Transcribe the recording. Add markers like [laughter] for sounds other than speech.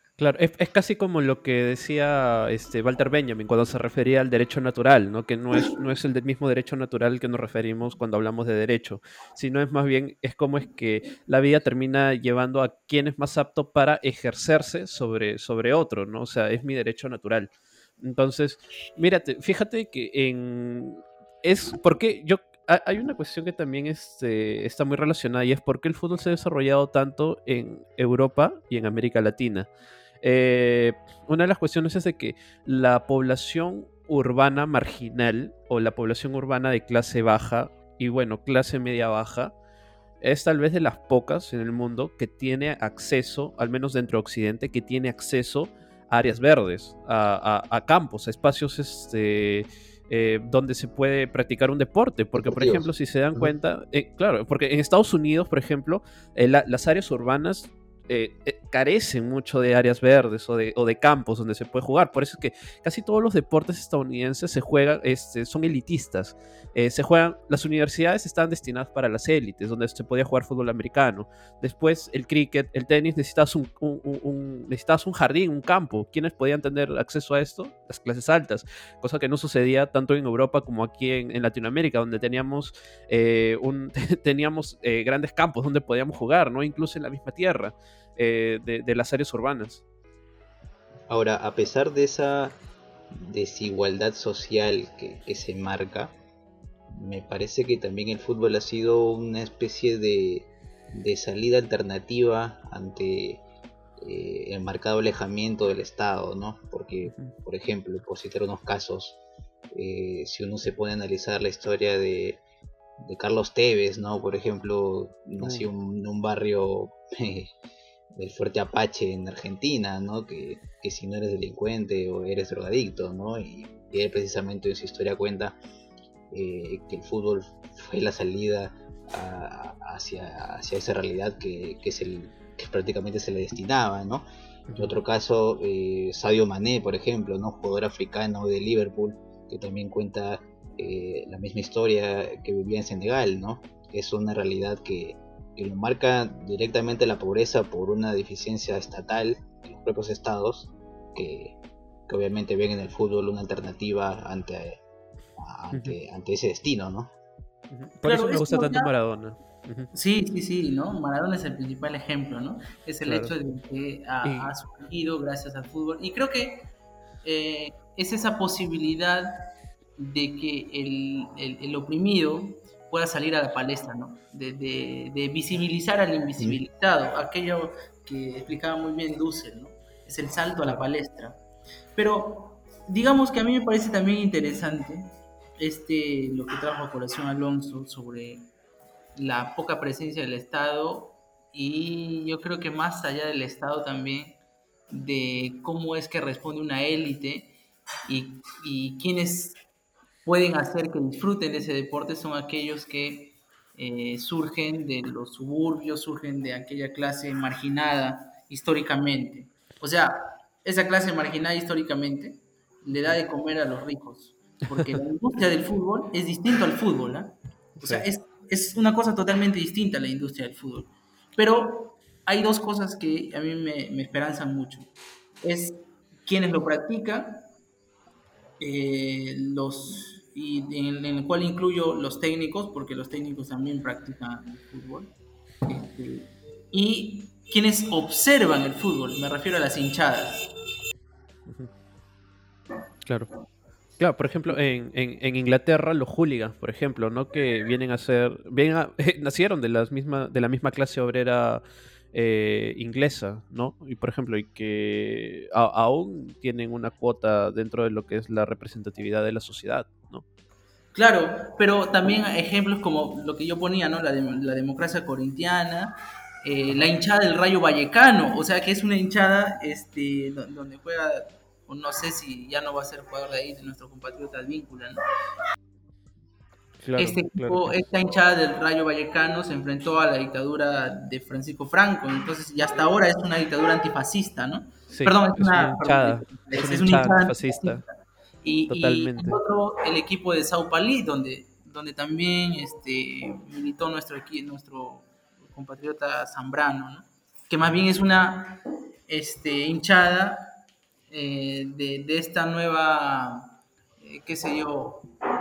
Claro, es, casi como lo que decía este Walter Benjamin cuando se refería al derecho natural, ¿no? que no es, no es el mismo derecho natural que nos referimos cuando hablamos de derecho, sino es más bien, es como es que la vida termina llevando a quien es más apto para ejercerse sobre, sobre otro, ¿no? O sea, es mi derecho natural. Entonces, mírate, fíjate que en... Es porque yo hay una cuestión que también este, está muy relacionada y es por qué el fútbol se ha desarrollado tanto en Europa y en América Latina. Eh, una de las cuestiones es de que la población urbana marginal o la población urbana de clase baja y bueno, clase media baja, es tal vez de las pocas en el mundo que tiene acceso, al menos dentro de Occidente, que tiene acceso a áreas verdes, a, campos, a espacios este, eh, donde se puede practicar un deporte. Porque, por ejemplo, si se dan cuenta, eh, claro, porque en Estados Unidos, por ejemplo, las áreas urbanas eh, eh, carecen mucho de áreas verdes o de, campos donde se puede jugar. Por eso es que casi todos los deportes estadounidenses se juegan, este, son elitistas. Eh, se juegan, las universidades están destinadas para las élites, donde se podía jugar fútbol americano. Después el cricket, el tenis, necesitas un, un, jardín, un campo. ¿Quiénes podían tener acceso a esto? Las clases altas, cosa que no sucedía tanto en Europa como aquí en, Latinoamérica, donde teníamos, un, [laughs] teníamos grandes campos donde podíamos jugar, ¿no? incluso en la misma tierra. Eh, de, las áreas urbanas. Ahora, a pesar de esa desigualdad social que, se marca, me parece que también el fútbol ha sido una especie de, salida alternativa ante eh, el marcado alejamiento del Estado, ¿no? Porque, por ejemplo, por citar unos casos, eh, si uno se pone a analizar la historia de, de Carlos Tevez, ¿no? Por ejemplo, nació en un barrio [laughs] del Fuerte Apache en Argentina, ¿no? Que, si no eres delincuente o eres drogadicto, ¿no? Y, él precisamente en su historia cuenta eh, que el fútbol fue la salida hacia, hacia esa realidad que, es el que prácticamente se le destinaba, ¿no? En otro caso, eh, Sadio Mané, por ejemplo, ¿no? jugador africano de Liverpool, que también cuenta eh, la misma historia que vivía en Senegal, ¿no? Es una realidad que, lo marca directamente la pobreza por una deficiencia estatal en los propios estados, que, obviamente ven en el fútbol una alternativa ante, ante, ese destino, ¿no? Por eso me gusta tanto Maradona. Sí, sí, sí, ¿no? Maradona es el principal ejemplo, ¿no? Es el hecho de que ha, surgido gracias al fútbol. Y creo que eh, es esa posibilidad de que el, el, oprimido pueda salir a la palestra, ¿no? De, de, visibilizar al invisibilizado, aquello que explicaba muy bien Dussel, ¿no? Es el salto a la palestra. Pero digamos que a mí me parece también interesante este, lo que trajo a colación Alonso sobre la poca presencia del Estado y yo creo que más allá del Estado también de cómo es que responde una élite y, y quienes pueden hacer que disfruten de ese deporte son aquellos que eh, surgen de los suburbios, surgen de aquella clase marginada históricamente. O sea, esa clase marginada históricamente le da de comer a los ricos, porque la industria del fútbol es distinto al fútbol. ¿ah? O sea, es, es, una cosa totalmente distinta a la industria del fútbol. Pero hay dos cosas que a mí me, me esperanzan mucho. Es quienes lo practican, eh, los y en, el cual incluyo los técnicos, porque los técnicos también practican el fútbol, este, y quienes observan el fútbol, me refiero a las hinchadas. Claro. Claro, por ejemplo, en, en, Inglaterra los hooligans, por ejemplo, ¿no? Que vienen a ser, vienen [laughs] nacieron de, las misma, de la misma clase obrera eh, inglesa, ¿no? Y por ejemplo, y que aún tienen una cuota dentro de lo que es la representatividad de la sociedad, ¿no? Claro, pero también ejemplos como lo que yo ponía, ¿no? La, la democracia corintiana, eh, la hinchada del Rayo Vallecano, o sea que es una hinchada este, donde juega no sé si ya no va a ser jugador de ahí, de nuestro compatriota Víncula, ¿no? Este esta hinchada del Rayo Vallecano se enfrentó a la dictadura de Francisco Franco, entonces y hasta ahora es una dictadura antifascista, ¿no? perdón, es, una, hinchada, es, una hinchada antifascista. Y, Totalmente. otro, el equipo de Sao Paulo, donde, donde también este, militó nuestro, nuestro compatriota Zambrano, ¿no? que más bien es una este, hinchada eh, de, esta nueva, eh, qué sé yo,